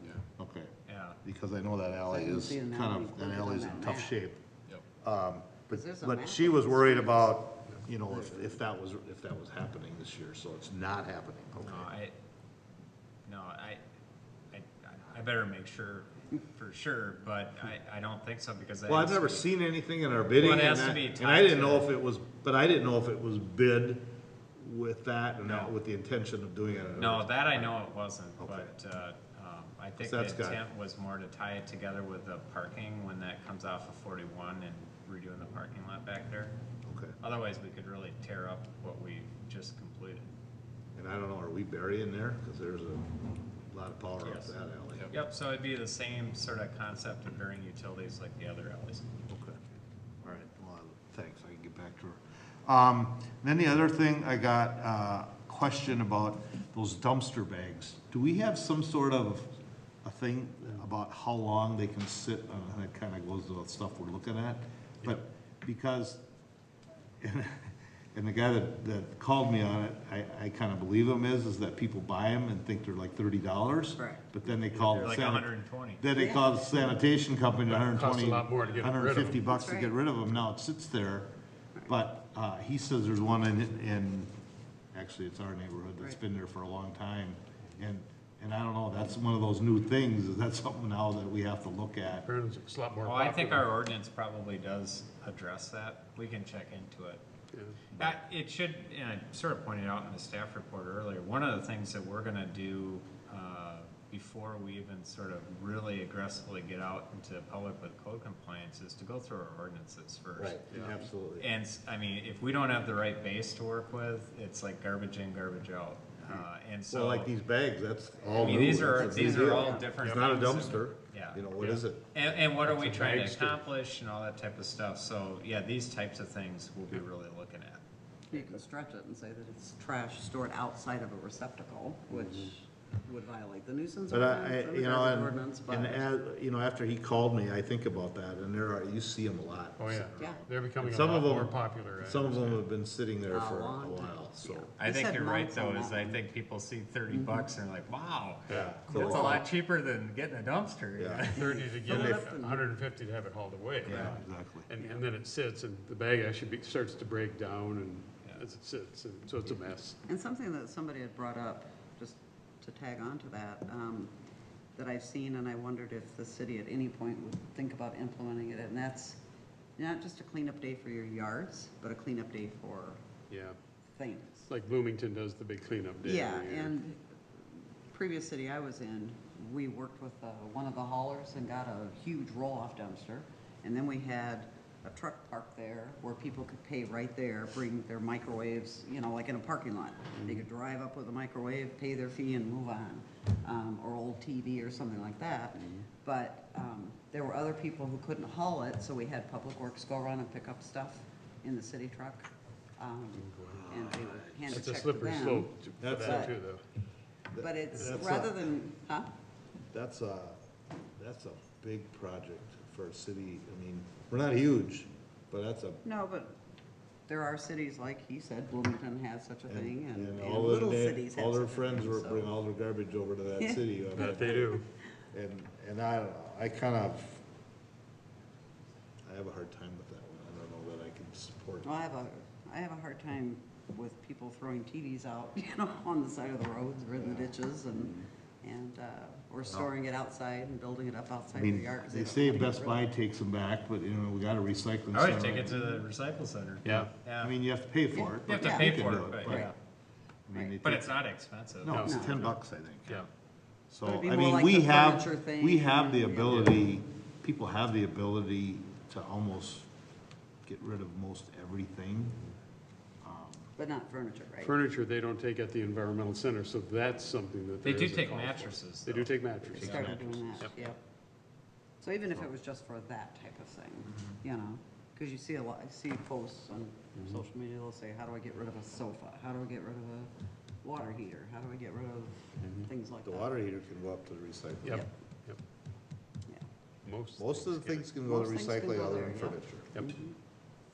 Okay, Yeah, because I know that alley That would is be an alley kind of, that included alley's on in that tough map. shape. Um, But, there's a but map she of was the worried streets. about, you know, if, if that was, if that was happening this year, so it's not happening, no, okay. I, no, I, I, I better make sure for sure, but I, I don't think so because. that Well, I've has to never be- seen anything in our bidding Well, it and has to that, be and I tied didn't to- know if it was, but I didn't know if it was bid with that and No. not with the intention of doing it. in No, other- that I know it wasn't, Okay. but, uh, um, I think So the that's got- intent was more to tie it together with the parking when that comes off of forty-one and redoing the parking lot back there. Okay, Otherwise, we could really tear up what we've just completed. and I don't know, are we burying there? Cause there's a lot of power up Yes. that alley. Yep, so it'd be the same sort of concept of varying utilities like the other alleys. Okay, all right, well, thanks, I can get back to her. Um, then the other thing, I got a question about those dumpster bags. Do we have some sort of a thing about how long they can sit, and that kinda goes to the stuff we're looking at? But, because, and the guy that, that called me on it, I, I kinda believe him is, is that people buy them and think they're like thirty dollars. Correct. But then they call. They're like sanit- hundred and twenty. then they call the sanitation company, hundred and Costs twenty, a lot more to get rid of 'em. hundred and fifty bucks to That's get right. rid of them, now it sits there. But, uh, he says there's one in, in, actually, it's our neighborhood that's Right. been there for a long time. And, and I don't know, that's one of those new things, is that something now that we have to look at? Burns, it's a lot more Well, popular. I think our ordinance probably does address that. We can check into it. That, it should, and I sort of pointed out in the staff report earlier, one of the things that we're gonna do, uh, before we even sort of really aggressively get out into the public with code compliance is to go through our ordinances first. absolutely. And, s- I mean, if we don't have the right base to work with, it's like garbage in, garbage out. Mm-hmm. Uh, and so. So like these bags, that's all I mean, new. these are- that's a new these are deal. all different It's not a things that- dumpster, Yeah. you know, what is it? And, and what are we It's a trying to bagster. accomplish and all that type of stuff, so, yeah, these types of things we'll be really looking at. You can stretch it and say that it's trash stored outside of a receptacle, which would violate the nuisance Mm-hmm. But I, ordinance I- and the you know, garbage ordinance, and, and but, as, you know, after he called me, I think about that, and there are, you see them a lot. Oh, yeah. Yeah. They're becoming And a some lot of them- more popular. eh? I Some of them understand. have been sitting there A for a long time, while, so. yeah. I They think said you're right, months though, on is that Mm-hmm. I one. think people see thirty bucks and they're like, wow, Yeah. that's a lot cheaper than getting a dumpster. Yeah. Thirty to get Fill it it, up and- hundred and fifty to have it hauled away. Yeah, exactly. And, and then it sits and the bag actually be- starts to break down and as it sits, and so it's a mess. and something that somebody had brought up, just to tag on to that, um, that I've seen, and I wondered if the city at any point would think about implementing it, and that's not just a cleanup day for your yards, but a cleanup day for Yeah. things. It's like Bloomington does the big cleanup day Yeah, every year. and previous city I was in, we worked with uh, one of the haulers and got a huge roll-off dumpster. And then we had a truck parked there where people could pay right there, bring their microwaves, you know, like in a parking lot. They could drive up with a microwave, pay their fee and move on, um, or old TV or something like that. But um, there were other people who couldn't haul it, so we had Public Works go around and pick up stuff in the city truck. um, And they would hand a It's a check to slippery them. slope to- for That's that a- too, though. But it's, That's rather a- than, huh? That's a, that's a big project for a city, I mean, we're not huge, but that's a, No, but there are cities, like he said, Bloomington has such a thing, and, and, and and all their, little na- cities have all their such a friends thing, were, so- bring all their garbage over to that city. I mean, That they do. And, and I, don't know, I kind of, I have a hard time with that one, I don't know that I can support. Well, I have a, I have a hard time with people throwing TVs out, you know, on the side of the roads or in the ditches and, and, uh, or storing it outside and building it up I outside their mean, yards. they don't say want to get Best rid Buy of it. takes them back, but you know, we got a recycling I center. would take it to the recycle center. Yeah. Yeah, I mean, you have to pay for it. you but have to pay can for do it, but, but- yeah, I mean, they but take- it's not expensive. No, it's No. ten bucks, I think. Yeah. So, But it'd be I more mean, like we the have, furniture thing we have the and- ability, people have the ability to almost get rid of most everything. But not furniture, right? Furniture, they don't take at the environmental center, so that's something that They there do is a take call for. mattresses, They do though. take They mattresses. started mattresses. doing that, yep. So even if it was just for that type of thing, you know, because you see a lot, I see posts on social media, they'll say, how do I get rid of a sofa? How do I get rid of a water heater? How do I get rid of things like that? heater can go up to the recycling. Yep, Mm-hmm. Yep. yep. Yeah. Most. Most of the get it. things can go to Most things can recycling go other there, than yeah. furniture. Yep.